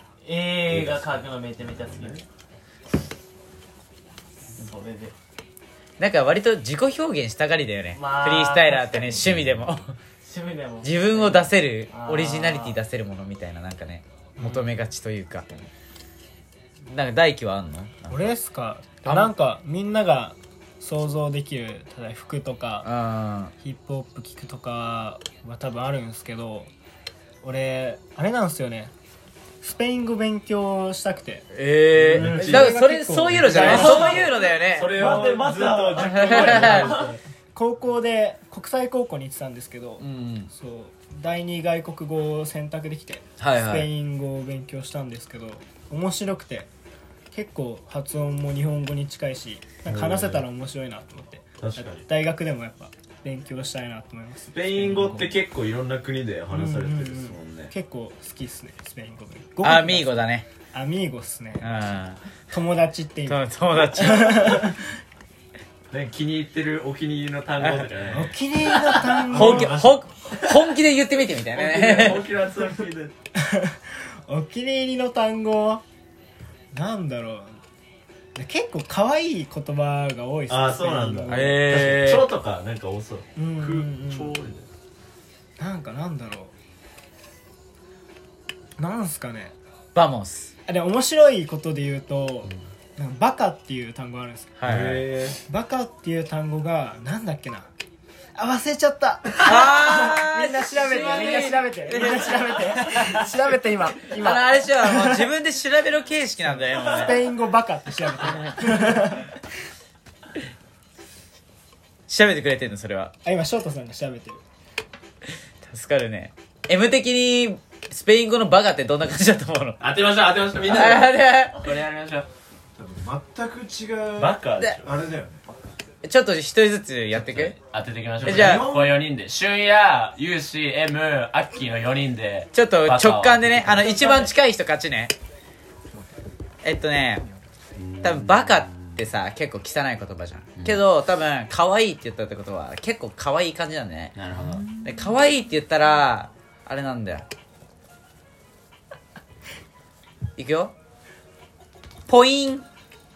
映画描くのめちゃめちゃ好きでそれでなんか割と自己表現したがりだよね、まあフリースタイラーってね趣味でも趣味でも自分を出せるあーオリジナリティ出せるものみたいななんかね求めがちというか、なんか大輝はあんの俺ですかなんかみんなが想像できる例えば服とかあヒップホップ聞くとかは多分あるんですけど俺あれなんですよねスペイン語勉強したくてええうんだからそれ自分が結構そういうのじゃないそういうのだよねれ待って待って高校で国際高校に行ってたんですけど、 うんそう第二外国語を選択できてはいスはペいイン語を勉強したんですけど面白くて結構発音も日本語に近いしなんか話せたら面白いなと思って確かに大学でもやっぱ勉強したいなと思いますスペイン語って結構いろんな国で話されてるっすもんね結構好きっすねスペイン語勉強アミーゴだねアミーゴっすねうん友達って意味友友達なんか気に入ってるお気に入りの単語とかおね気に入りの単本語気ほん本気で言ってみてみたいなね本気の発音聞いてお気に入りの単語なんだろう結構可愛い言葉が多いっすねあーそうなんだスペイン語え蝶ー、とかなんか多そううんうんうん蝶みたいなんかなんだろうなんすかねバモスあで面白いことで言うと、なんかバカっていう単語あるんですよはい、はいバカっていう単語がなんだっけなあ忘れちゃったあーみんな調べてみんな調べてみんな調べて調べて今あの今あれでしょもう自分で調べろ形式なんだよもうスねペイン語バカって調 べて調べてくれてんのそれはあ今翔太さんが調べてる助かるね M 的にスペイン語のバカってどんな感じだと思うの当てましょう当てましょうみんなであれこれやりましょう多分全く違うバカでしあれだよねちょっと一人ずつやっていく当てていきましょうじゃあこの4人で俊也ユーシエムアッキーの4人でちょっとバカを直感でねあの一番近い人勝ちねえっとね多分バカってさ結構汚い言葉じゃん、けど多分可愛いって言ったってことは結構可愛い感じなんだねなるほどで可愛いって言ったらあれなんだよ いくよポイン